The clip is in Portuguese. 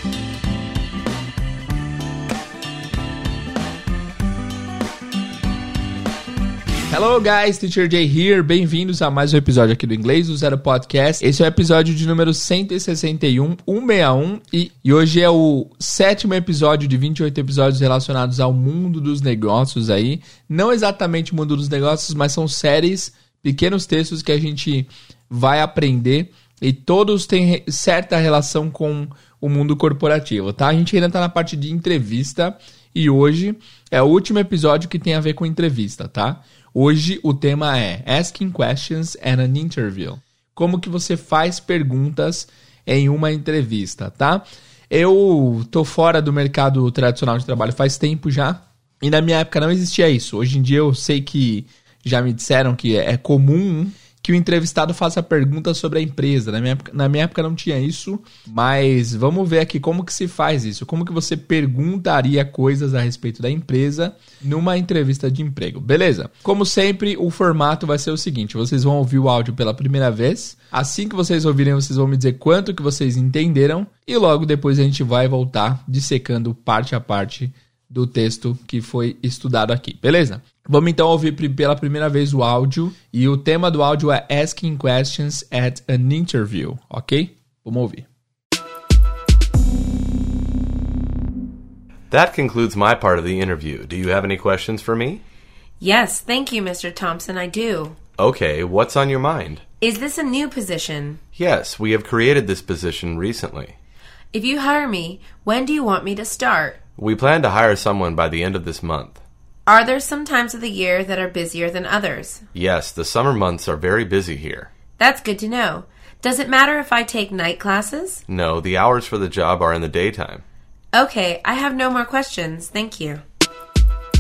Hello guys, Teacher Jay here. Bem-vindos a mais um episódio aqui do Inglês do Zero Podcast. Esse é o episódio de número 161, 161 e, e hoje é o sétimo episódio de 28 episódios relacionados ao mundo dos negócios aí. Não exatamente o mundo dos negócios, mas são séries, pequenos textos que a gente vai aprender e todos têm certa relação com o mundo corporativo, tá? A gente ainda tá na parte de entrevista e hoje é o último episódio que tem a ver com entrevista, tá? Hoje o tema é Asking Questions at an Interview. Como que você faz perguntas em uma entrevista, tá? Eu tô fora do mercado tradicional de trabalho faz tempo já. E na minha época não existia isso. Hoje em dia eu sei que já me disseram que é comum que o entrevistado faça perguntas sobre a empresa. Na minha, época, na minha época não tinha isso, mas vamos ver aqui como que se faz isso. Como que você perguntaria coisas a respeito da empresa numa entrevista de emprego. Beleza? Como sempre, o formato vai ser o seguinte, vocês vão ouvir o áudio pela primeira vez. Assim que vocês ouvirem, vocês vão me dizer quanto que vocês entenderam e logo depois a gente vai voltar dissecando parte a parte do texto que foi estudado aqui, beleza? Vamos então ouvir pela primeira vez o áudio e o tema do áudio é Asking Questions at an Interview, ok? Vamos ouvir. That concludes my part of the interview. Do you have any questions for me? Yes, thank you, Mr. Thompson. I do. Okay, what's on your mind? Is this a new position? Yes, we have created this position recently. If you hire me, when do you want me to start? We plan to hire someone by the end of this month. Are there some times of the year that are busier than others? Yes, the summer months are very busy here. That's good to know. Does it matter if I take night classes? No, the hours for the job are in the daytime. Okay, I have no more questions. Thank you.